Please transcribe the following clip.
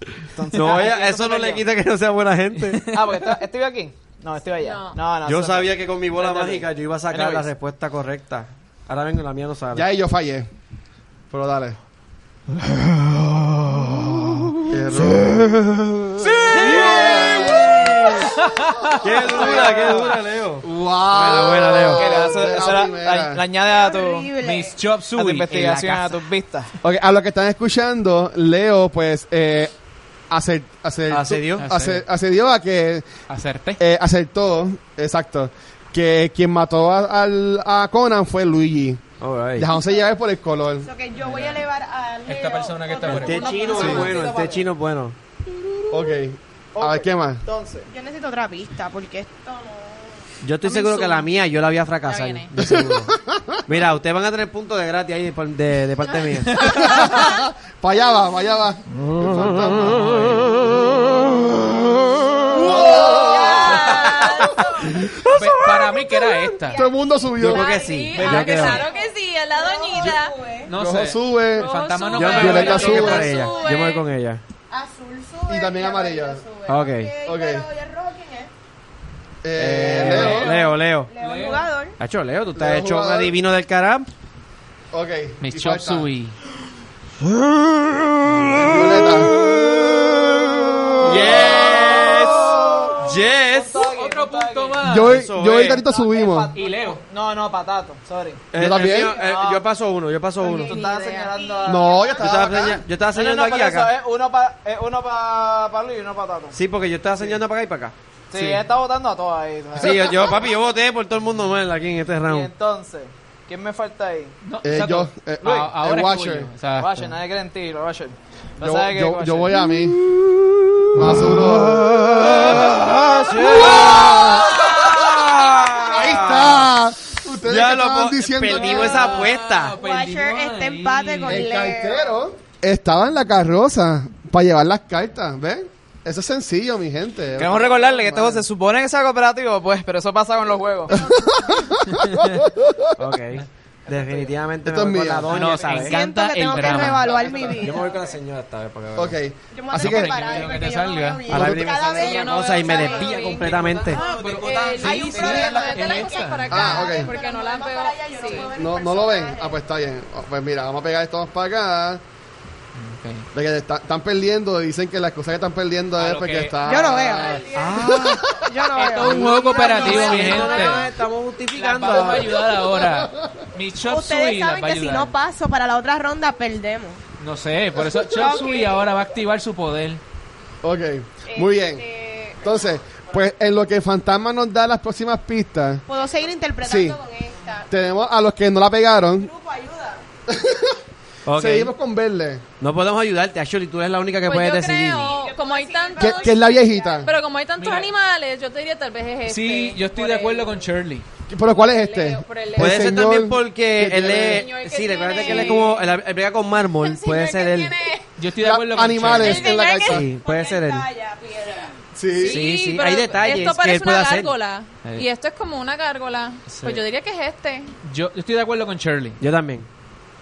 No, ella- eso no le quita que no sea buena gente. Ah, porque está- estoy aquí. No, estoy allá. No. No, no. Yo eso- sabía que con mi bola mágica yo iba a sacar la Anyways. respuesta correcta. Ahora vengo y la mía no sale. Ya y yo fallé. Pero dale. Error. ¡Qué dura, qué dura, Leo! Wow. Ah, buena, Leo. Que le hace- De la eso la- primera. la- la añade a tu, Horrible. Mis Chop a tu Suey en la investigación, a casa. tus vistas. Ok, a los que están escuchando, Leo, pues, eh, acer- acer- Asedió. acer- Asedió a que Acerté. eh, acertó, exacto, que quien mató a, al- a Conan fue Luigi. Alright. Dejándose llevar por el color. Lo que yo voy a elevar a Leo. Esta persona que está El por té aquí. chino es bueno, el té chino es bueno. Ok. A ver, ¿qué más? Entonces, Yo necesito otra pista porque esto no. Yo estoy seguro que la mía yo la voy a fracasar. Ya viene. de seguro. Mira, ustedes van a tener puntos de gratis ahí de, par- de- de parte mía. Para allá va, para allá va. Pe- Para mí que era esta. Todo el mundo subió. Yo creo que Ay, sí. ah, Yo creo. claro que sí, es la doñita. No Rojo sé. sube. Rojo fantasma no Yo me Yo voy Violeta me voy sube, Ah, con con sube. ella. Yo me voy con ella. Azul sube. Y también amarilla. sube. Ok. Ok. Pero ¿y el rojo quién es? Eh, Leo. Leo, Leo. Leo, el Leo. jugador. Hacho, Leo, tú estás Leo, hecho un jugador. adivino del caramba. Ok. Mis Y Chop falta. Suey. Violeta. Yes. Yes. Otro punto más. Yo, y- Eso yo y es. Tatito subimos. Y Leo. No, no, patato, sorry. Eh, el también. mío, eh, No. yo paso uno, yo paso uno. Tú Yo estabas señalando a. No, ya estaba. estaba, acá. seña- yo estaba No, no, señalando no, aquí por eso acá. es uno para uno pa Pablo y uno para Tato. Sí, Sí, porque yo estaba señalando para acá y para acá. ella está votando a todas ahí. ¿sabes? Sí, yo, yo, papi, yo voté por todo el mundo mal aquí en este Y round. entonces, ¿quién me falta ahí? No, Eh, yo, exacto. eh, Luis, A- ahora el es Watcher. tuyo, Ah, exacto. Roger, nadie cree en ti, Roger. No Yo, sabes qué yo- Roger. yo voy a mí. Más Ah, uno. Ahí está. Ustedes Ya que lo estaban po- diciendo perdimos que- esa apuesta. Pues Watcher este está empate con El Leo. cartero estaba en la carroza para llevar las cartas, ¿ven? Eso es sencillo, mi gente. Queremos recordarle que este juego se supone que sea cooperativo, pues, pero eso pasa con los juegos. Ok. Definitivamente Esto me es voy con mío. la doña, Nos ¿sabes? Siento encanta. que tengo el que drama. reevaluar mi vida. Yo me voy con la señora esta vez porque... Ok. Yo me voy a Así tener que- que parar, Yo creo que porque te yo no salga. veo bien. A la primera Cada vez sale yo una no cosa y veo me bien. despilla completamente. Eh, Hay un problema de las cosas para acá. Ah, ok. Porque no las veo. sí. No, no lo ven. Ah, pues está bien. Oh, Pues mira, vamos a pegar esto más para acá. Ok. De que está- están perdiendo, dicen que las cosas que están perdiendo A es lo porque que- está. Yo no veo. Yo no Esto es veo. un juego cooperativo, mi No, gente. Estamos Las justificando. vamos a ayudar ahora. Mi Chop Ustedes Suey las saben va a que si no ayudar. paso para la otra ronda, perdemos. No sé, por eso Chop Suey ahora va a activar su poder. Ok, muy bien. Entonces, pues en lo que el fantasma nos da las próximas pistas, Puedo seguir Sí. interpretando con esta. tenemos a los que no la pegaron. Grupo, ayuda. Ok. Seguimos con verle. No podemos ayudarte, actually, tú eres la única que Pues puede yo decidir. creo, como hay tantos... Que, que es la viejita. Pero como hay tantos Mira. animales, yo te diría tal vez es este. Sí, yo estoy por de el- acuerdo con Shirley. ¿Pero cuál es Por el- este? por el- Pues- Puede ser señor también porque que él tiene- es. Señor que sí, recuerda que él tiene- es como. Él él brega con mármol. el puede señor ser que él. tiene- Yo estoy de acuerdo con animales Shirley. en la El carta. Sí, puede ser él. Sí. Sí, sí, pero hay detalles Esto que parece él puede una hacer. gárgola. Eh. Y esto es como una gárgola. Pues yo diría que es este. Shirley. Yo, yo estoy de acuerdo con Shirley. Yo también.